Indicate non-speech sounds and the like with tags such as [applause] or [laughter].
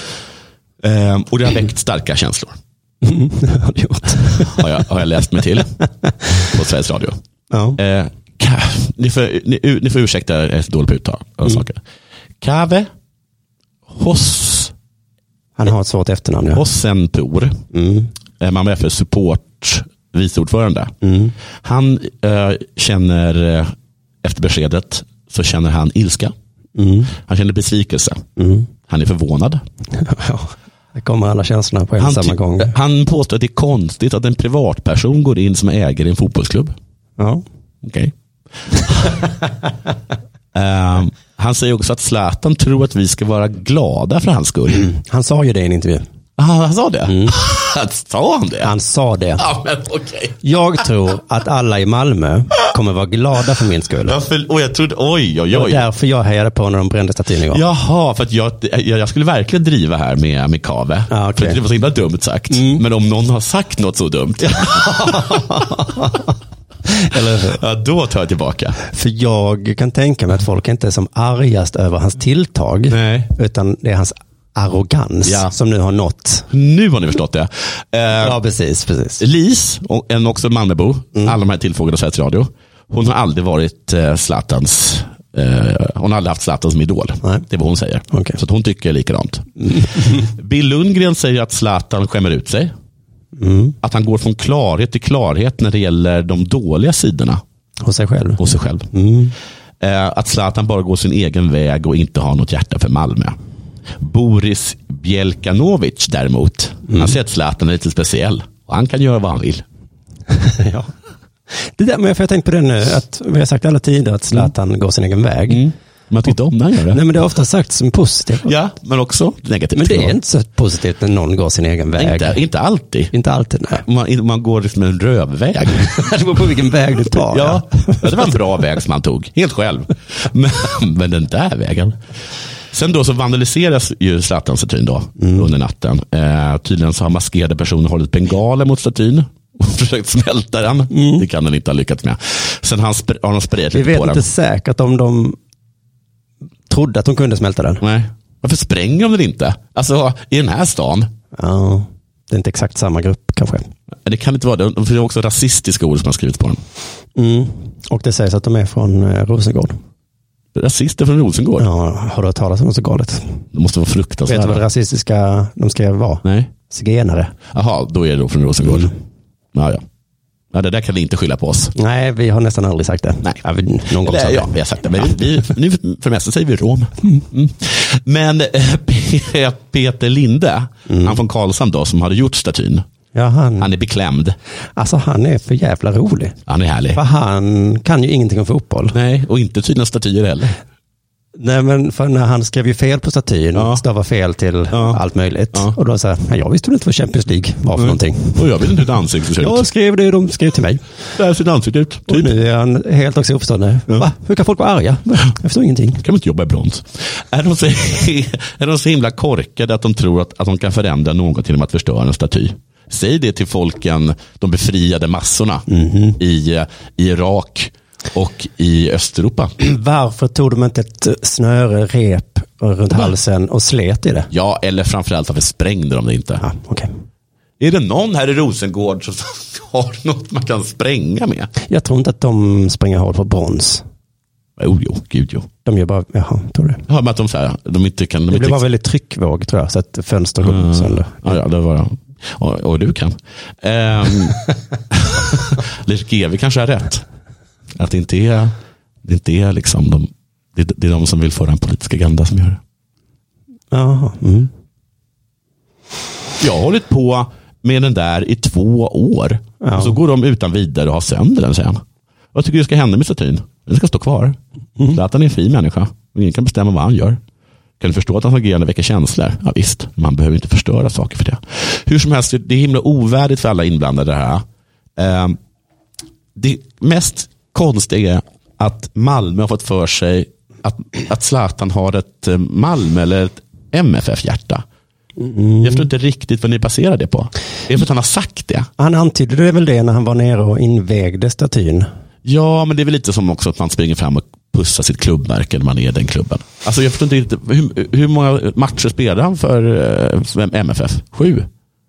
Ehm, och det har väckt starka känslor. det har [laughs] det gjort. Har jag, har jag läst mig till på Sveriges Radio. Ja. Eh, ka- ni, får, ni, ni får ursäkta jag är så dålig på uttal Mm. av saker. Kave Hos, Han har ett svårt efternamn. Ja. Hossenpor, Mm. eh, Malmö FF support vice ordförande. Mm. Han eh, känner, eh, efter beskedet, så känner han ilska. Mm. Han känner besvikelse. Mm. Han är förvånad. [laughs] Ja. Här kommer alla känslorna på en Han, samma ty- gång. han påstår att det är konstigt att en privatperson går in som ägare i en fotbollsklubb. Ja. [laughs] Okej. Ehm, han säger också att Zlatan tror att vi ska vara glada för hans skull. Ah, Han sa ju det i en intervju. Han, han sa det? [laughs] sa han det? Han sa det. Mm. Ja, men okej. Jag tror att alla i Malmö kommer vara glada för min skull. Varför- Och jag trodde, oj, oj, Det var oj. därför jag hejade på när de brände statyn igår. Jaha, för att jag, jag, jag skulle verkligen driva här med, med Kave. Ja, okej. För det var så himla dumt sagt. Men om någon har sagt något så dumt, Eller hur? [laughs] ja, då tar jag tillbaka. För jag kan tänka mig att folk inte är som argast över hans tilltag. Nej. Utan det är hans arrogans Ja. som nu har nått. Nu har ni förstått det. Eh, Ja, precis. precis. Lis, och en också Malmöbo, Mm. alla de här tillfrågade av Sveriges Radio. Hon har aldrig varit eh, Zlatans, eh, hon har aldrig haft Zlatan som idol. Nej. Det är vad hon säger. Okej. Mm. Så att hon tycker likadant. [laughs] Bill Lundgren säger att Zlatan skämmer ut sig. Mm. Att han går från klarhet till klarhet när det gäller de dåliga sidorna Hos sig själv. [laughs] hos sig själv. Mm. Eh, att Zlatan bara går sin egen väg och inte har något hjärta för Malmö. Boris Bjelkanovic däremot, Mm. han säger att Zlatan är lite speciell. Och han kan göra vad han vill. ja. Det där, men jag har tänkt på det nu, att vi har sagt alla tider att Zlatan går sin egen väg. Man tyckte om när han gör det. Nej, men det har ofta sagts som positivt. Ja, men också negativt. Men det är inte så positivt när någon går sin egen väg. inte, inte alltid. Inte alltid, nej. Man, man går liksom en rövväg. [laughs] Det beror på vilken väg du tar. Ja, det var en bra väg som han tog, helt själv. Men, men den där vägen. Sen då så vandaliseras ju Zlatans statyn då, under natten. Eh, tydligen så har maskerade personer hållit bengaler mot statyn och [laughs] försökt smälta den. Det kan den inte ha lyckats med. Sen har, han spr- har de sprejat Vi lite vet på inte den. säkert om de trodde att de kunde smälta den. Nej. Varför spränger de den inte? Alltså, i den här stan. Ja, det är inte exakt samma grupp kanske. Det kan inte vara det, för det är också rasistiska ord som har skrivits på den. Mm. Och det sägs att de är från eh, Rosengård. Rasister från Rosengård. Ja, har du hört talas om något så galet? De måste vara Vet du vad det fruktansvärda. rasistiska de skrev var? Nej. Zigenare. Jaha, då är det då från Rosengård. Ja, ja. ja, det där kan ni inte skylla på oss. Nej, vi har nästan aldrig sagt det. Nej. Ja, vi, någon gång sa Eller, vi. ja, vi har sagt det. Men vi, vi, nu för det mesta säger vi rom. Mm. Men eh, Peter Linde, han från Karlshamn då, som hade gjort statyn. Ja, han, Han är beklämd. Alltså han är för jävla rolig. Han är härlig. För han kan ju ingenting om fotboll. Nej, och inte tydligen statyer heller. Nej, men för när han skrev ju fel på statyn, Ja. stavar fel till Ja. allt möjligt. Ja. Och då sa jag, "Nej, jag visste väl inte vad Champions League var för någonting. Och jag vet inte hur ett ansikte ser Mm. Jag Typ. ut. skrev det, de skrev till mig. Där ser ett ansikte ut. Och Typ. nu är han helt också uppstående. Ja. Va? Hur kan folk vara arga? Jag förstår ingenting. kan man inte jobba i brons. Är de så, [laughs] är de så himla korkade att de tror att, att de kan förändra något genom att förstöra en staty? Säg det till folken, de befriade massorna i, eh, i Irak och i Östeuropa. Varför tog de inte ett snöre, rep runt halsen och slet i det? Ja, eller framförallt varför sprängde de det inte? Ja, okej. Är det någon här i Rosengård som [laughs] har något man kan spränga med? Jag tror inte att de spränger hål på brons. Jo, jo, gud jo. De gör bara, jaha, tror du? Jag hör med att de, så här, de inte kan... De Det inte blir Mm. bara väldigt tryckvåg tror jag, så att fönster går sönder. Mm. Ja, ja det var jag. Och, Ehm, och du kan. Um, Leif GW kanske har rätt. Att det inte är, det inte är liksom de, det, är- det är de som vill föra en politisk agenda som gör det. Jaha. Mm. Jag har hållit på med den där i två år. Ja. Och så går de utan vidare och har sönder den sen. Vad tycker du ska hända med statyn? Den ska stå kvar. Zlatan är en fri människa. Ingen kan bestämma vad han gör. Kan du förstå att hans agerande väcker känslor? Ja, visst, man behöver inte förstöra saker för det. Hur som helst, det är himla ovärdigt för alla inblandade det här. Ehm, Det mest konstiga är att Malmö har fått för sig att, att Zlatan har ett eh, Malmö eller ett MFF-hjärta. Jag förstår inte riktigt vad ni baserar det på. Det är för att han har sagt det. Han antydde det väl det när han var nere och invigde statyn. Ja, men det är väl lite som också att man springer fram och pussar sitt klubbmärke när man är i den klubben. Alltså jag förstår inte riktigt, hur, hur många matcher spelade han för eh, för MFF? Sju?